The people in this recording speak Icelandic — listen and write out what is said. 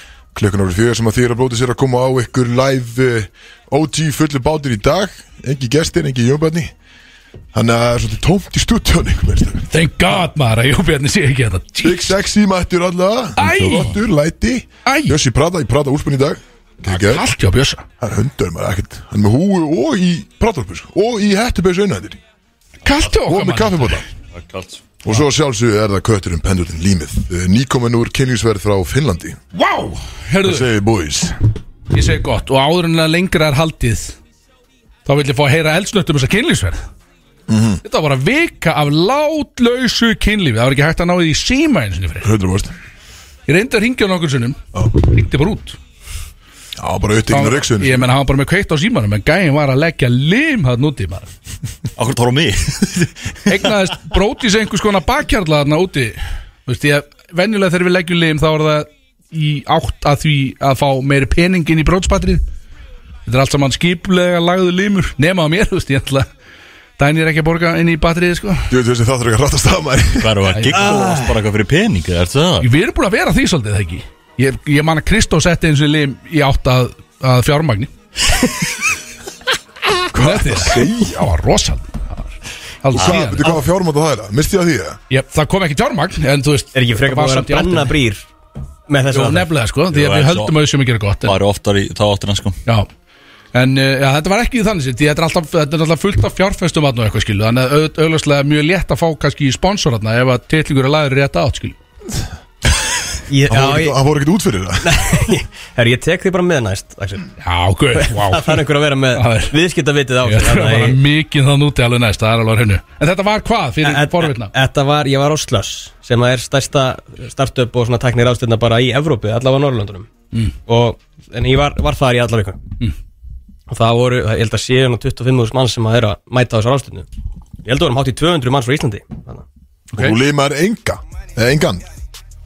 klukkan árið fjögur sem að þýra blóti sér að koma á ykkur live eh, OG fullu bátur í dag engi gestir, engi jöfnbarni þannig að það er svolítið tómt í stúdíón einhver meir stafir Thank God maður að Jóbjarni sé ekki þetta Big Sexy mættur allavega Æ. Rottur, læti Æ. Jössi Prada, ég prata úlpun í dag Það er Gekkjaður. allt hjá Bjössa Það er hundur maður ekkert Hann er með húu og í pratarpus Og í hettubus einhændir Kallt hjá Og okkar með maður kaffibóta Það er kallt Og svo sjálfsögðu er það kötturinn pendurinn límið Eh, Nýkominn úr kynlífsverð frá Finnlandi Vá, herðu, Segði boys ég segi gott Og áður en að lengra er haldið Þá vil ég fá að heyra eldsnött um þessa kynlífsverð Þetta var bara vika af látlausu kynlífi Það var ekki hægt að ná því í síma eins og fyrir 100% Ég reyndi að ringja á nokkur sunnum Ringdi bara út Já, bara auðvitað á Hann- reyksun Ég menn, hann var bara með kveikt á símanum En gæin var að leggja lim hann úti maður Akkur tóra mig Egnaðist brótis einhvers konar bakkjarla þarna úti Þú veist, ég Venjulega þegar við leggjum lim þá er það Í átt að því að fá meiri peningin í brótspatrið Þetta er allt saman skiplega lagðu limur Nema á mér, þú veist, ég ætla Dæni er ekki að borga inn í batriði, sko Ég veit þessi það þarf ekki að ratast að maður Hvað eru að gigga ah. og varst bara eitthvað fyrir pening Er það? Við erum búin að vera því svolítið, það ekki Ég, ég man að Kristó setti eins og lim í átt að, að fjármagni Hvað er þetta? Það var rosald Allt Hvað, síðan veitir hvað fjármáta það er það? Misti ég að því það? Ég, það kom ekki fjármagn, en þú veist Er ekki frekar þetta var búin að samt í vera að áttinni. brenna brýr með þessu Jó, aðferð? nefnilega sko, því Jú, að en við svo- höldum að þessum að gera gott en, Bara oftar í þá áttina sko Já, en uh, já, þetta var ekki þannig sér, því þetta er alltaf, þetta er alltaf fullt af fjárfestum aðna og eitthvað skilu, þannig að auð- auðvitað mjög létt að fá kannski í sponsor aðna ef að titlingur er lagður í rétt átt skilu. Ég- Hann Já, fór ekkert- ég- Hann fór ekkert út fyrir það herru, ég tek því bara með næst Axel. Já, guð, wow. Það er einhver að vera Það með er- viðskiptavitið á Ég sér, þarf að þannig vera að- mikið þann úti alveg næst, það er alveg hennu. En þetta var hvað fyrir Þetta- forvitna? Þetta var, ég var á Slöss sem er stærsta startup og svona tæknir ástöðna bara í Evrópu, allavega á Norrlöndunum mm. og, en ég var, var þar í alla viku og það voru, ég held að sé um 25.000 mann sem að er að mæta á þessar ástöðnu ég held að vorum hátt í 200 manns frá Íslandi þannig. að- Og þú limar enga Eða engan